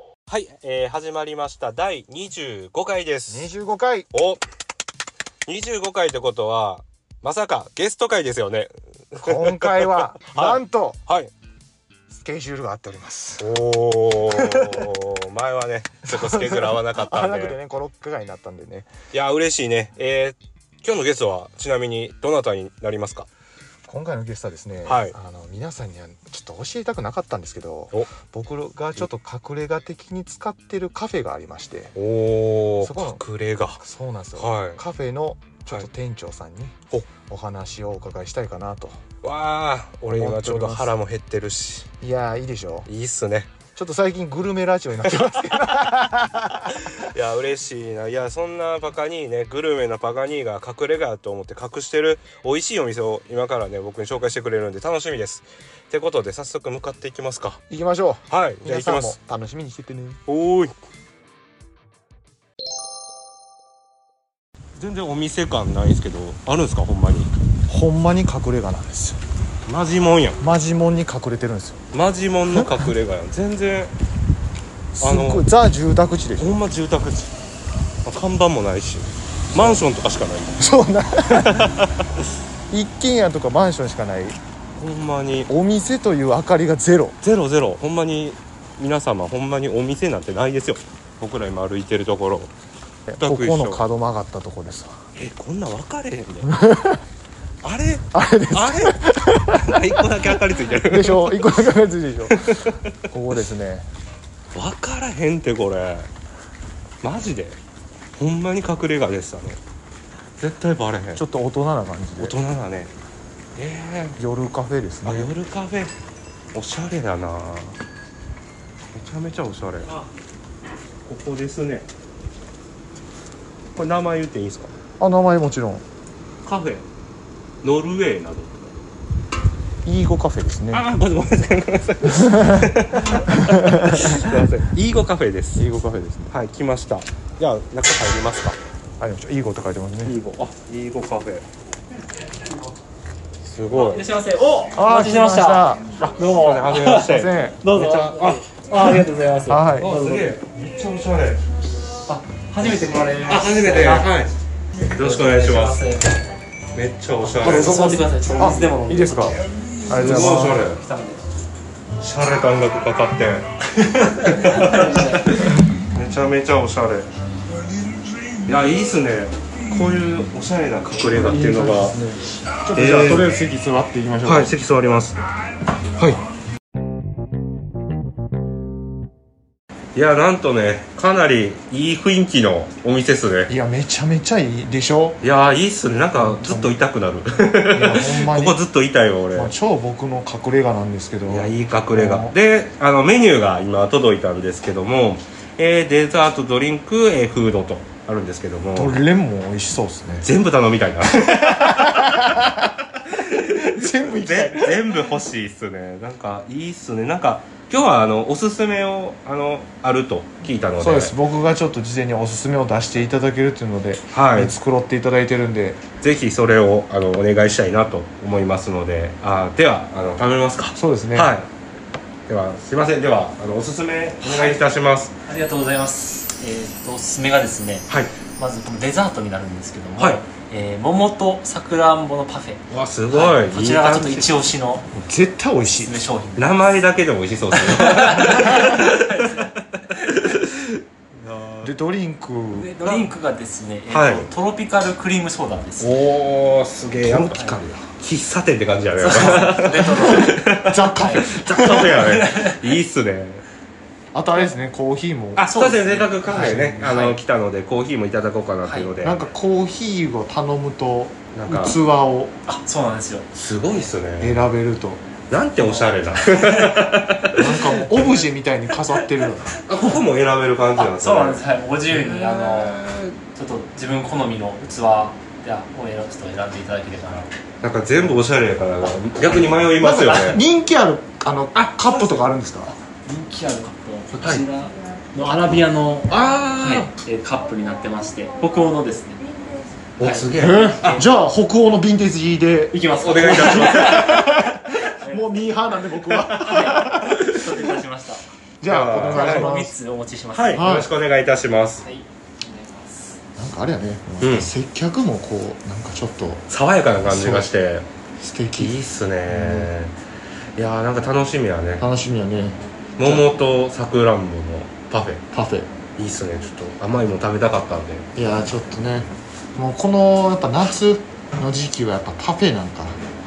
はい、えー、始まりました。第25回です。 25回。お !25 回ってことは、まさかゲスト回ですよね。今回は、 はいなんと、はい。スケジュールが合っております。おー。前はね、ちょっとスケジュール合わなかっ合わたんなで。くてね、この区外になったんでね。いや、嬉しいね。えー、今日のゲストは、ちなみに、どなたになりますか今回のゲストはですね、はいあの皆さんにはちょっと教えたくなかったんですけどお、僕がちょっと隠れ家的に使ってるカフェがありまして、おそこのー、隠れが。そうなんですよ。はいカフェのちょっはとい店長さんにおお話をお伺いしたいかなと。わあ、俺今ちょうど腹も減ってるし、いやーいいでしょう。いいっすね。ちょっと最近グルメラジオになっ てますけど。いや嬉しいないやそんなパカニーねグルメなパカニーが隠れ家だと思って隠してる美味しいお店を今からね僕に紹介してくれるんで楽しみですってことで早速向かっていきますか行きましょう。はいじゃあ皆行きさまんもす楽しみにしててね。おーい全然お店感ないんですけどあるんですかほんまにほんまに隠れ家なんですよマジモンやんマジモンに隠れてるんですよマジモンの隠れ家 やん全然すあのっごいザ住宅地で しほんま住宅地あ看板もないしマンションとかしかないょそうな一軒家とかマンションしかないほんまにお店という明かりがゼロゼロゼロほんまに皆様ほんまにお店なんてないですよ僕ら今歩いてるところ全こく一緒この角曲がったとこですわえこんなん分かれへ んねあれあれですあれ なんか一個だけ明かりついてるで しょ一個だけ別でしょここですね分からへんってこれマジでほんまに隠れ家でしたね絶対バレへんちょっと大人な感大じで人だねえ夜カフェですー、あね夜カフェおしゃれだなめちゃめちゃおしゃれここですねこれ名前言っていいですかあ名前もちろんカフェノルウェーなどイーゴカフェで すねああごめんなさいごめんなさいすいません イーゴカフェですイーゴカフェですねはい来ましたじゃあ中入りますかありましたイーゴって書いてますイねーゴあイーゴカフェすごいらいっしゃいませ。お、おあ待ちしてました。どうも。はじめましすいませてんどうぞ。あ、あありがとうございます。はいどうぞ。めっちゃおしゃれ初めて来られまあ初めてはいよろしくお願いしますす。めっちゃおしゃどれうすぞごい座ってください。ちょっとお水でも飲んいで。いですかありがとうおございますしゃれ来たんで。シャレ感覚かかってめちゃめちゃおしゃれいやいいっすねこういうおしゃれな隠れ家っていうのがちょっとじゃあ、とりあえず席座っていきましょうかはい席座りますはいいやなんとねかなりいい雰囲気のお店っすねいやめちゃめちゃいいでしょいやいいっすねなんかずっと痛くなるいやほんまこにこずっと痛いよ俺まあ、超僕の隠れ家なんですけどいやいいい隠れう家んであのメニューが今届いたんですけども、えーデザートドリンク、えーフードとあるんですけどどもれも美味しそうですね全部頼みたいな全部いぜ全部欲しいっすねなんかいいっすねなんか今日はあのおすすめをあのあると聞いたのでそうです僕がちょっと事前におすすめを出していただけるっていうので、はい見繕っていただいてるんでぜひそれをあのお願いしたいなと思いますのであーではあの食べますかそうですね、はいではすいませんではあのおすすめお願いいたしますありがとうございます。えーっとおすすめがですね、はいまずこのデザートになるんですけども、はいえー桃とさくらんぼのパフェ。わすごい、はいこちらがちょっといい感じ一押しの絶対美味おしすいすめ商品で。名前だけでも美味しそうですねでドリンクでドリンクがですね、えーっとはいトロピカルクリームソーダ です。おおす げえトロピカルや喫茶店って感じやねレトロザカフェ雑貨店やねいいっすねあとあれですねコーヒーもあそそううでですすねねせっかくカフェね、はいあの、はい来たのでコーヒーもいただこうかなというので、なんかコーヒーを頼むとなんか器をあ、そうなんですよ。すごいっすね選べるとなんておしゃれななんかもうオブジェみたいに飾ってるようなあここも選べる感じなんあ、ですそねうなんです。はい、ご自由にあへーの。ちょっと自分好みの器でを選ちょっと選んでいただければななんか全部おしゃれやから逆に迷いますよなんかね人気あるあのカップとかあるんですか人気あるカップはこちらのアラビアの、あはいえーカップになってまして北欧のですねおはいすげえじゃあ北欧のヴィンテージでいきますお願いいたします。 もうミーハーなんで僕はす承知いたしま した じゃあおはい願いしま3すつお持ちしますはい、はいよろしくお願いいたします。はいお願いしますなんかあれやねうん接客もこうなんかちょっと爽やかな感じがして、素い敵いっすね。いやーなんか楽しみやね。楽しみやね桃とさくらんぼのパフェ。パフェいいっすね。ちょっと甘いもの食べたかったんで。いやーちょっとねもうこのやっぱ夏の時期はやっぱパフェなんか